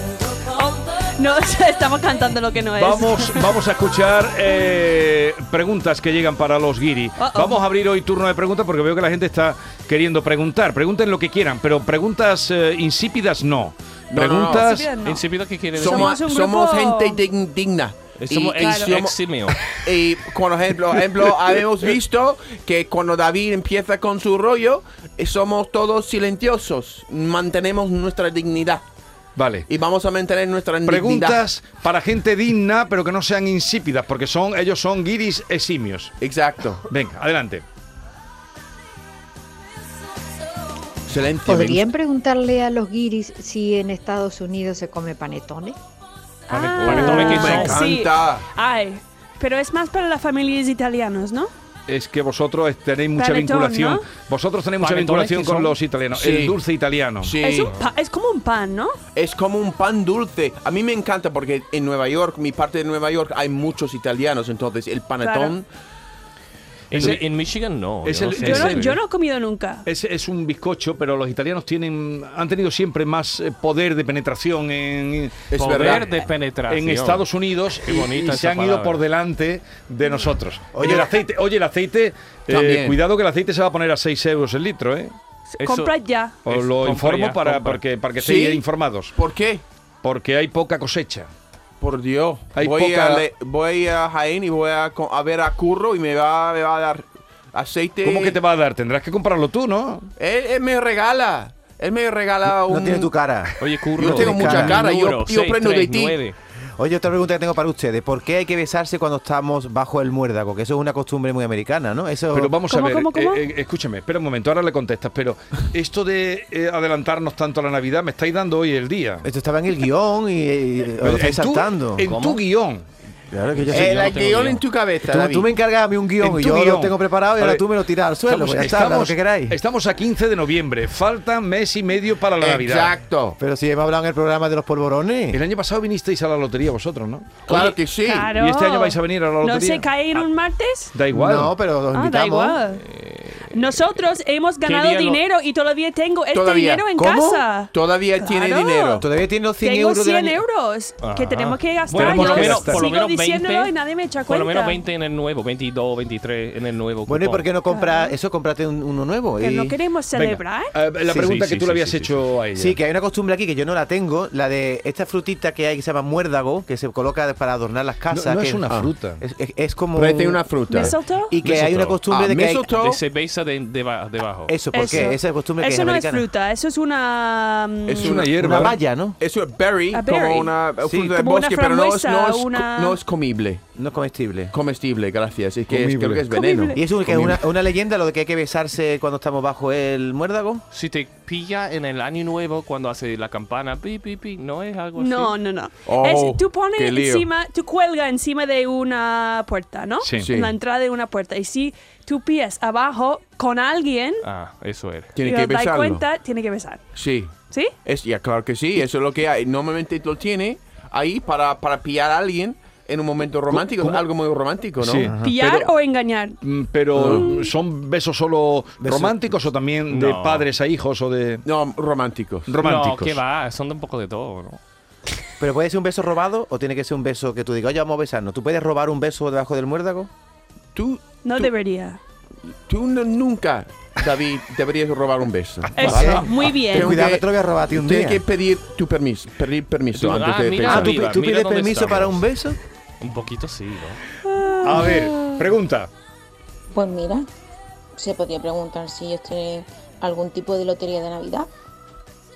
No, estamos cantando lo que no es. Vamos, vamos a escuchar eh, preguntas que llegan para los guiri. Uh-oh. Vamos a abrir hoy turno de preguntas porque veo que la gente está queriendo preguntar. Pregunten lo que quieran, pero preguntas eh, insípidas no. No, no, no. Preguntas. Insípidas No. Insípido que quiere decir. Somos, Somos un somos grupo- gente dig- digna. Y- Eh, Somos y ex- somos- eximio. Y, por ejemplo, ejemplo, habemos visto que cuando David empieza con su rollo, eh, somos todos silenciosos, mantenemos nuestra dignidad Vale. y vamos a mantener nuestra dignidad. Preguntas para gente digna, pero que no sean insípidas, porque son ellos son guiris eximios. Exacto. Venga, adelante. Silencio. ¿Podrían preguntarle a los guiris si en Estados Unidos se come panetones? Pane- panetones que me son. encanta. Ah. sí. Ay, pero es más para las familias italianas, ¿no? Es que vosotros tenéis mucha Panetón, vinculación. ¿no? Vosotros tenéis mucha Panetones vinculación que con son- los italianos. Sí. El dulce italiano. Sí. Es, un pa- es como un pan, ¿no? Es como un pan dulce. A mí me encanta porque en Nueva York, mi parte de Nueva York, hay muchos italianos. Entonces, el panetón. En, Ese- Mi- en Michigan no. es yo no el- sé. Yo no, sí. yo no he comido nunca. Es, es un bizcocho, pero los italianos tienen, han tenido siempre más eh, poder de penetración en, Es Poder verdad. de penetración. en Estados Unidos Qué y- bonita y, se esa han ido palabra. por delante de nosotros. Oye, Oye, el aceite, oye, el aceite eh, También. cuidado que el aceite se va a poner a 6 euros el litro, ¿eh? Eso- Compra ya. Os Es- lo compra informo ya, para, compra. porque, para que ¿Sí? estéis informados. ¿Por qué? Porque hay poca cosecha. Por Dios. Hay voy, poca- a le- voy a Jaén y voy a, co- a ver a Curro y me va, me va a dar aceite. ¿Cómo que te va a dar? Tendrás que comprarlo tú, ¿no? Él, él me regala. Él me regala un. No tiene tu cara. Oye, curro. Yo tengo mucha cara, yo- Número yo prendo de 639. ti. Oye, otra pregunta que tengo para ustedes. ¿Por qué hay que besarse cuando estamos bajo el muérdago? Que eso es una costumbre muy americana, ¿no? Eso Pero vamos ¿Cómo, a ver, cómo, cómo? eh, eh, escúchame, espera un momento, ahora le contestas, pero esto de eh, adelantarnos tanto a la Navidad, me estáis dando hoy el día. Esto estaba en el guión y, y os Eh, lo estáis en tu, saltando. en tu guión. Claro que yo Eh, soy- la no tengo guión guión. en tu cabeza. Tú, David. tú me encargas a mí un guión En y tu yo guión. lo tengo preparado y ahora Vale. tú me lo tiras al suelo. pues ya está, hablad lo que queráis. estamos a 15 de noviembre, falta mes y medio para la Navidad. Exacto. Pero si hemos hablado en el programa de los polvorones. El año pasado vinisteis a la lotería vosotros, ¿no? Claro que sí. Claro. ¿Y este año vais a venir a la ¿No lotería? se cae en un martes? Da igual. No, pero los Ah, da invitamos. igual. Nosotros hemos ganado día lo- dinero y todavía tengo este Todavía. dinero en ¿Cómo? casa. Todavía tiene Claro. dinero. Todavía tiene los 100 Tengo euros. del 100 año- euros que Ajá. tenemos que gastar. Bueno, por lo Yo menos, por sigo lo menos 20. diciéndolo y nadie me echa Por cuenta. lo menos 20 en el nuevo, 22, 23 en el nuevo. Bueno, ¿y cupón. por qué no comprar eso? Comprate un- uno nuevo. Que y- no queremos celebrar. Eh, la Sí, pregunta sí, que sí, tú le sí, habías sí, hecho a ella. Sí, que hay una costumbre aquí que yo no la tengo, la de esta frutita que hay que se llama muérdago, que se coloca para adornar las casas. no que es una fruta. Es, es- es como. Parece una fruta. ¿Mistletoe? Y que hay una Mistletoe. costumbre Ah, de que. hay- mistletoe. De cerveza de, deba- debajo. eso, ¿por qué? Esa costumbre que Eso es no americana. es fruta, eso es una. mm, Es Es una hierba. Una valla, ¿no? Eso es berry, A berry. como una fruta Sí. de Como una bosque, pero no es, no, frambuesa, es, una- no es comible. No es comestible. Comestible, gracias. Es que es- Comible. creo que es veneno. Comible. ¿Y eso que es Comible. una, una leyenda, lo de que hay que besarse cuando estamos bajo el muérdago? Si te pilla en el año nuevo cuando hace la campana, pi, pi, pi, no es algo así. No, no, no. Oh, Es- tú pones qué lío. encima, tú cuelga encima de una puerta, ¿no? Sí. Sí. En la entrada de una puerta. Y si tú pillas abajo con alguien Ah, eso era. Tiene y que os dais besarlo. cuenta, tiene que besar. Sí. ¿Sí? Es, ya, claro que sí. Eso es lo que hay. Normalmente lo tiene ahí para, para pillar a alguien en un momento romántico. cómo? Algo muy romántico, ¿no? Sí. ¿Pillar Pero- o engañar? Mm, Pero Ah. ¿son besos solo Besos- románticos o también de No. padres a hijos o de No, romántico. románticos? No, que va, son de un poco de todo, ¿no? ¿Pero puede ser un beso robado o tiene que ser un beso que tú digas, oye, vamos a besarnos? ¿Tú puedes robar un beso debajo del muérdago? Tú, No tú, debería. tú no- nunca, David, deberías robar un beso. Eso, Vale. muy Creo Ten bien. cuidado que que te lo voy a robar a ti un Tienes día. que pedir tu permiso. Pedir permiso Tú- antes ah, de mira, Ah, pensar. ¿tú, Arriba, tú mira pides dónde permiso estamos. para un beso? Un poquito sí, ¿no? A ver, Ah. pregunta. Pues mira, se podría preguntar si ellos tienen algún tipo de lotería de Navidad.